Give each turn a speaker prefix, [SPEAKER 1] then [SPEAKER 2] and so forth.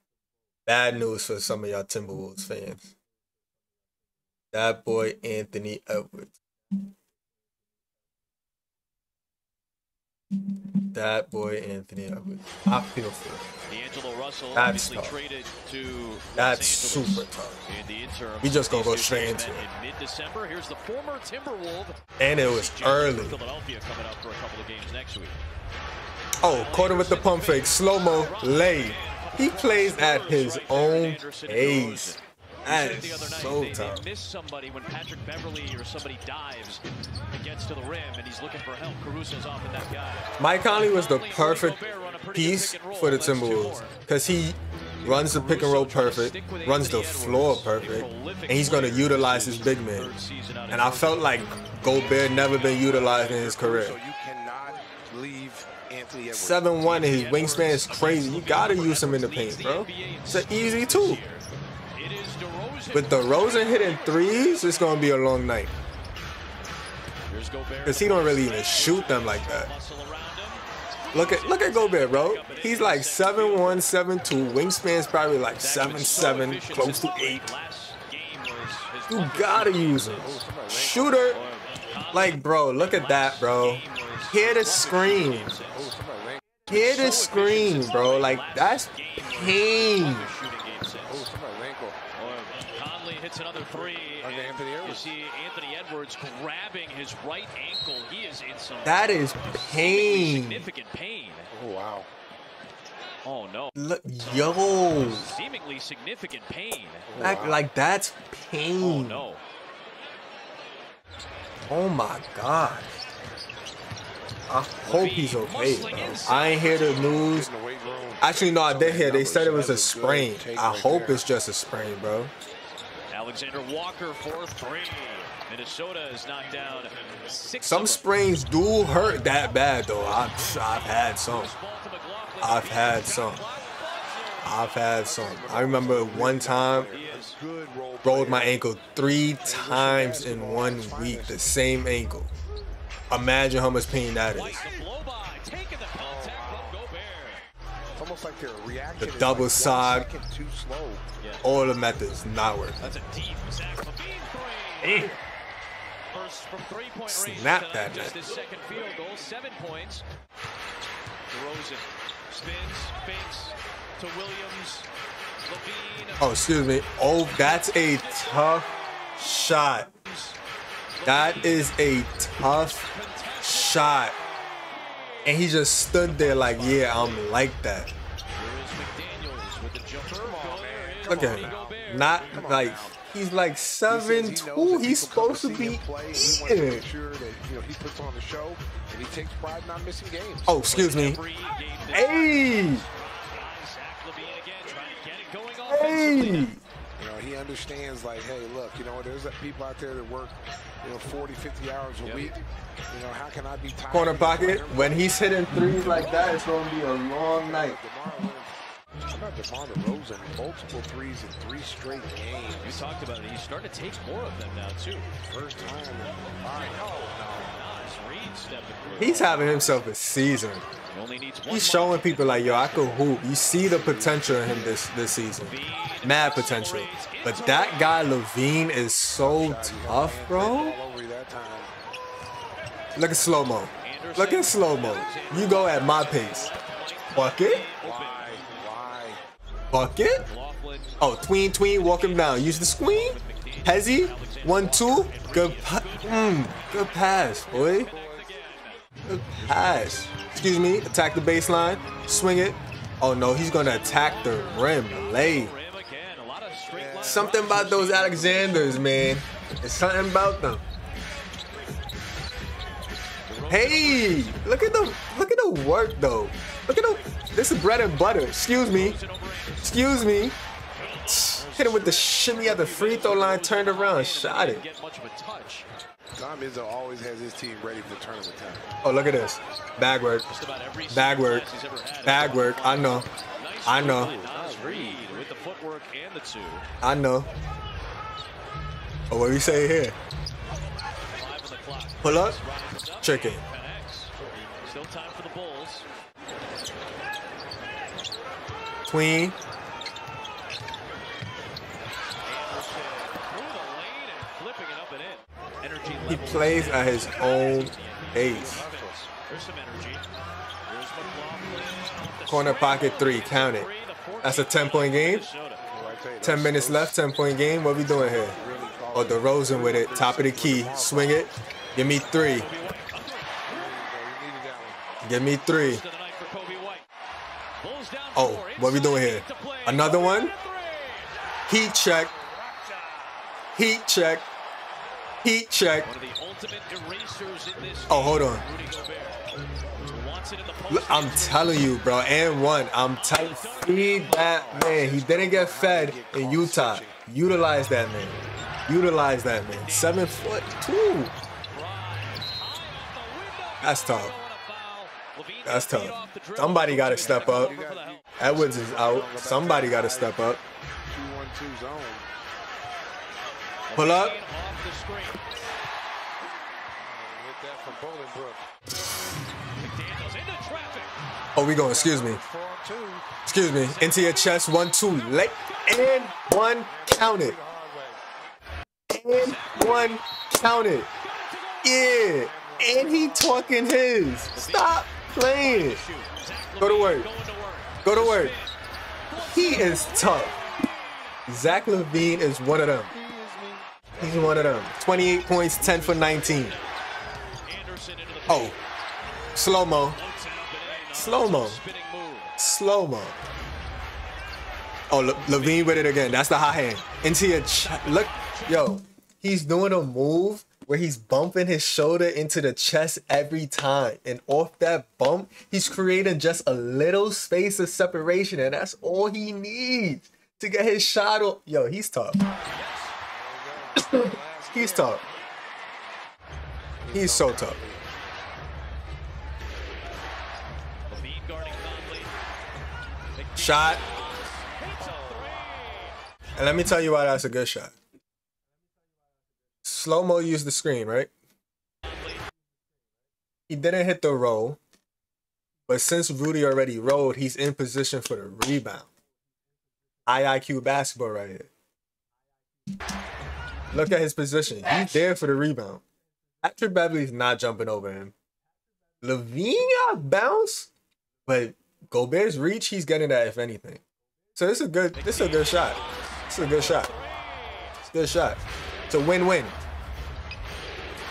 [SPEAKER 1] Bad news for some of y'all Timberwolves fans. That boy Anthony Edwards. That boy Anthony Edwards. I feel for him.
[SPEAKER 2] D'Angelo Russell
[SPEAKER 1] That's
[SPEAKER 2] obviously
[SPEAKER 1] tough.
[SPEAKER 2] traded to
[SPEAKER 1] That's
[SPEAKER 2] Angeles
[SPEAKER 1] super tough.
[SPEAKER 2] in the interim.
[SPEAKER 1] We just gonna go straight into
[SPEAKER 2] met In mid-December, here's the former Timberwolf.
[SPEAKER 1] And it was early.
[SPEAKER 2] Philadelphia coming up for a couple of games next week.
[SPEAKER 1] Oh, caught him with the pump fake. Slow mo, lay. He plays at his own pace. That
[SPEAKER 2] Said the other night
[SPEAKER 1] so
[SPEAKER 2] they,
[SPEAKER 1] tough.
[SPEAKER 2] they miss somebody when Patrick Beverley or somebody dives and gets to the rim and he's looking for help. Caruso's off in that guy.
[SPEAKER 1] Mike Conley was the perfect piece for the Timberwolves because he runs the pick and roll perfect, runs the floor perfect, and he's going to utilize his big man. And I felt like Gobert never been utilized in his career.
[SPEAKER 3] So you cannot leave Anthony Edwards.
[SPEAKER 1] 7 1 and his wingspan is crazy. You got to use him in the paint, bro. It's an easy two.
[SPEAKER 2] It is DeRozan
[SPEAKER 1] hitting threes, it's going to be a long night because he don't really even shoot them like that.
[SPEAKER 2] Muscle around him.
[SPEAKER 1] Look at look at Gobert, bro. He's like 7'1", 7'2". Wingspan's probably like 7'7", close to 8.
[SPEAKER 2] Last game was his
[SPEAKER 1] You gotta use him. Shooter. Like, bro, look at that, bro. Hear the scream.
[SPEAKER 3] Oh,
[SPEAKER 1] Hear the scream, bro. Like, that's pain.
[SPEAKER 2] shooting game six.
[SPEAKER 3] oh, somebody ankle.
[SPEAKER 2] Conley hits another three.
[SPEAKER 3] Under
[SPEAKER 2] and
[SPEAKER 3] Anthony
[SPEAKER 2] You
[SPEAKER 3] Edwards.
[SPEAKER 2] see Anthony Edwards grabbing his right ankle. He is in some
[SPEAKER 1] That is pain.
[SPEAKER 2] significant pain.
[SPEAKER 3] Oh, wow.
[SPEAKER 2] Oh no.
[SPEAKER 1] Look, yo.
[SPEAKER 2] Seemingly significant pain.
[SPEAKER 1] Oh, like, like that's
[SPEAKER 2] Oh
[SPEAKER 1] pain.
[SPEAKER 2] no.
[SPEAKER 1] Oh my god. I hope he's okay, bro. I ain't hear the news.
[SPEAKER 3] In the weight room.
[SPEAKER 1] Actually, no, I did hear. They said it was a
[SPEAKER 3] That is good
[SPEAKER 1] sprain. I hope it's just a sprain, bro.
[SPEAKER 2] Alexander Walker for three. Minnesota is knocked down six.
[SPEAKER 1] Some sprains do hurt that bad, though. I've, I've had some.
[SPEAKER 2] Ball to McLaughlin.
[SPEAKER 1] I've had some. I've had some. I remember one time
[SPEAKER 2] He is.
[SPEAKER 3] Good role
[SPEAKER 1] rolled my ankle three times in one week, the same ankle. Imagine how much pain that is.
[SPEAKER 2] the blow by, taking the contact from Gobert.
[SPEAKER 3] It's almost like their reaction
[SPEAKER 1] The double
[SPEAKER 3] like one
[SPEAKER 1] side.
[SPEAKER 3] second too slow.
[SPEAKER 1] All the methods not working.
[SPEAKER 2] That's a deep Zach LaVine three. First from three-point range
[SPEAKER 1] Snap
[SPEAKER 2] tonight,
[SPEAKER 1] that
[SPEAKER 2] just
[SPEAKER 1] man.
[SPEAKER 2] his second field goal, seven points. DeRozan spins, fakes to Williams. LaVine.
[SPEAKER 1] Oh, excuse me. Oh, that's a tough shot. That is a tough shot. And he just stood there like, yeah, I'm like that.
[SPEAKER 2] Here is McDaniels with the jumper. There is
[SPEAKER 1] Look at him. Not like he's like
[SPEAKER 3] He
[SPEAKER 1] seven
[SPEAKER 3] says he
[SPEAKER 1] two. He's supposed to
[SPEAKER 3] see
[SPEAKER 1] be
[SPEAKER 3] play, and He wants to
[SPEAKER 1] eating.
[SPEAKER 3] sure that you know he puts on the show, and he takes pride in not missing games.
[SPEAKER 1] Oh, excuse me.
[SPEAKER 2] Every game
[SPEAKER 1] Hey,
[SPEAKER 2] Zach LaVine again trying to get it going
[SPEAKER 1] hey.
[SPEAKER 3] You know, he understands like, hey, look, you know, there's people out there that work, you know, 40, 50 hours a
[SPEAKER 2] Yep.
[SPEAKER 3] week. You know, how can I be tired?
[SPEAKER 1] Corner pocket. When he's hitting threes like that, it's gonna be a long night.
[SPEAKER 3] DeMar, how about DeMar DeRozan? Multiple threes in three straight games.
[SPEAKER 2] You talked about it. He's starting to take more of them now too.
[SPEAKER 3] First time. All right, no,
[SPEAKER 2] Reid stepping through.
[SPEAKER 1] He's having himself a season.
[SPEAKER 2] He only needs one
[SPEAKER 1] He's showing people like, yo, I could hoop. You see the potential in him this this season. Mad potential. But that guy LaVine is so tough, bro.
[SPEAKER 3] All over you that time.
[SPEAKER 1] Look at slow mo. Look at slow mo. You go at my pace. Bucket,
[SPEAKER 3] Why?
[SPEAKER 1] Bucket. Oh, tween, tween, walk him down. Use the screen. Hezzy, one, two. Good, mm, good pass, boy. Good pass. Excuse me. Attack the baseline. Swing it. Oh no, he's gonna attack the rim. Lay. Something about those Alexanders, man. There's something about them. Hey, look at the look at the work though. Look at the this is bread and butter. Excuse me. Excuse me. Hit him with the shimmy at the free throw line, turned around, shot it.
[SPEAKER 2] Get much of a touch.
[SPEAKER 3] Tom Izzo always has his team ready for tournament time.
[SPEAKER 1] Oh, look at this. Bag work.
[SPEAKER 2] Just about every
[SPEAKER 1] Bag work.
[SPEAKER 2] pass he's ever had.
[SPEAKER 1] Bag work. I know. I know.
[SPEAKER 2] move by Naz Reid with the footwork and the two.
[SPEAKER 1] I know. Oh, what do you say here? Pull up. Chicken.
[SPEAKER 2] Still time for the Bulls.
[SPEAKER 1] Queen.
[SPEAKER 2] Through the lane and flipping it up and in.
[SPEAKER 1] He plays at his own pace.
[SPEAKER 2] There's some energy. Here's McLaughlin.
[SPEAKER 1] Corner pocket three. Count it. That's a 10 point game. 10 minutes left, 10 point game. What we doing here? Oh, DeRozan with it. Top of the key. Swing it. Give me three.
[SPEAKER 3] You needed that one.
[SPEAKER 1] Give me three.
[SPEAKER 2] To the night for Coby White. Bulls down
[SPEAKER 1] Oh, what we doing here?
[SPEAKER 2] Inside to play.
[SPEAKER 1] Another one? Heat check. Heat check. Heat check.
[SPEAKER 2] One of the ultimate erasers in this
[SPEAKER 1] Oh, hold on.
[SPEAKER 2] Rudy Gobert. Wants it in the
[SPEAKER 1] Look, I'm telling you, bro. And one. I'm telling feed that man. He didn't get fed in Utah. Utilize that man. Utilize that man. Seven foot two. That's tough. That's tough. Somebody got to step up. Edwards is out. Somebody got to step up.
[SPEAKER 3] 2-1-2 zone.
[SPEAKER 1] Pull up. Oh, we going. Excuse me. Excuse me. Into your chest. One, two. Let and one. Count it. And one. Count it. Yeah. And he talking his. Stop playing. Go to work.
[SPEAKER 2] Going to work.
[SPEAKER 1] Go to work. He is tough. Zach LaVine is one of them. He's one of them. 28 points, 10 for 19.
[SPEAKER 2] Anderson into the
[SPEAKER 1] Oh, slow mo.
[SPEAKER 2] floats it up and in.
[SPEAKER 1] Slow mo. Slow mo. Oh, Le- LaVine with it again. That's the hot hand. Into your ch- look, yo. He's doing a move where he's bumping his shoulder into the chest every time, and off that bump, he's creating just a little space of separation, and that's all he needs to get his shot. Off. Yo, he's tough. he's tough. He's so tough. Shot. And let me tell you why that's a good shot. Slow mo used the screen, right? He didn't hit the roll, but since Rudy already rolled, he's in position for the rebound. IIQ basketball right here. Look at his position. He's there for the rebound. Patrick Beverley's not jumping over him. Got bounce, but Gobert's reach, he's getting that if anything. So it's a good, this is a good shot. This is a good shot. It's a good shot. It's a win-win.